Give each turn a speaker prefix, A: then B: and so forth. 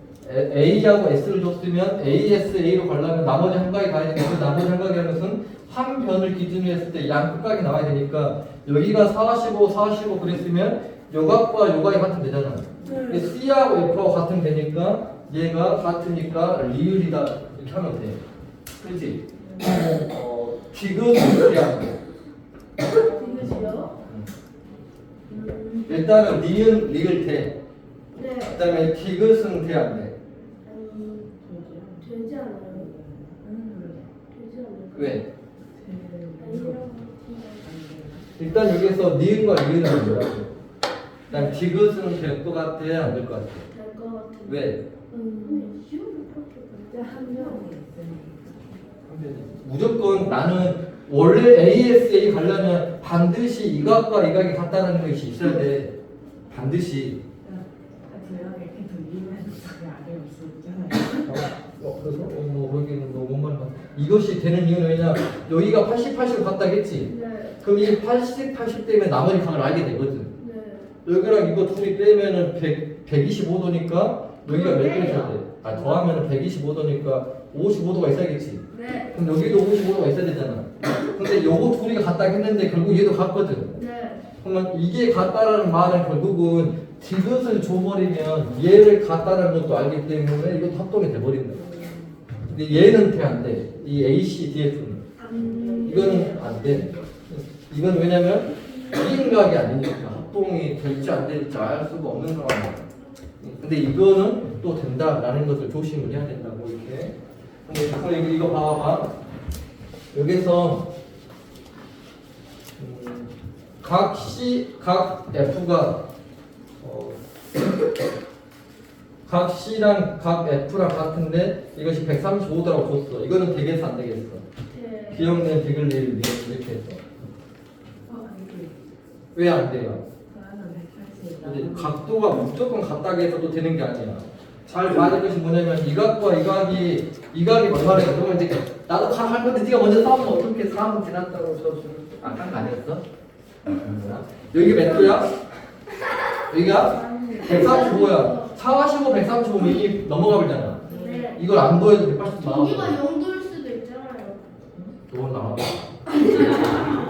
A: A하고 S를 줬으면 ASA로 가려면 나머지 한 각이 가야 되니까 그 나머지 한 각이라는 것은 한 변을 기준으로 했을 때 양 끝각이 나와야 되니까 여기가 45, 45 그랬으면 요 각과 요 각이 같으면 되잖아. 근데 C하고 F하고 같으면 되니까 얘가 같으니까 리을이다 이렇게 하면 돼. 그렇지? 어, 돼.
B: 이것이요? 음.
A: 일단은 리은 리을 돼.
B: 네.
A: 그다음에 디귿은 돼안 돼.
B: 아니 되지 않아요. 되지 않아요.
A: 왜?
B: A랑
A: 일단 여기서 니은과 리은은 뭐라고? 일단 디귿은 될 것 같아, 안될 것 같아?
B: 될것 같은데.
A: 왜?
B: 음, 이제 한 명이
A: 무조건 나는 원래 ASA 가려면 반드시 이 각과 이 각이 같다는 것이 있어야 돼. 반드시. 어, 그래서 어, 뭐 여기는 너무 말 이것이 되는 이유는 왜냐? 여기가 80, 80 같다겠지.
B: 네.
A: 그럼 이 80, 80 때문에 나머지 각을 알게 되거든.
B: 네.
A: 여기랑 이거 둘이 빼면은 100, 125도니까 여기가 몇도 있어야 돼? 아 더하면은 125도니까 55도가 있어야겠지.
B: 네.
A: 그럼 여기도 55도가 있어야 되잖아. 근데 요거 둘이 같다 했는데 결국 얘도 같거든.
B: 네.
A: 그러면 이게 같다라는 말은 결국은 디귿을 줘버리면 얘를 같다라는 것도 알기 때문에 이것도 합동이 돼버린다. 근데 얘는 돼 안 돼. 이 AC, DF는.
B: 음,
A: 이거는 안 돼. 이건 왜냐면 이인각이 아니니까 합동이 될지 안 될지 알 수가 없는 상황이야. 근데 이거는 또 된다라는 것을 조심을 해야 된다고 이렇게. 근데 그럼 이거, 이거 봐봐. 여기서 음, 각 C, 각 F가 어, 각 C랑 각 F랑 같은데 이것이 135도라고 줬어. 이거는 되겠어 안 되겠어?
B: 네.
A: 기억낸 디글리 이렇게 해서
C: 어, 이게
A: 왜안 돼요?
C: 나는 180.
A: 근데 각도가 무조건 같다고 해서도 되는 게 아니야. 잘 봐야 될 것이 뭐냐면 이 각과 이 각이 이 각이 얼마나 그러면 이제 나도 가- 할 건데 네가 먼저 싸우면 어떻게 싸움 지났다고 저 아깐 거 아니었어? 여기 몇 도야? 여기가 135야. 445, 135면 이 넘어가 버리잖아.
B: 네.
A: 이걸 안 보여도 180 나와.
B: 여기가 영도일 수도 있잖아요.
A: 그건 나와.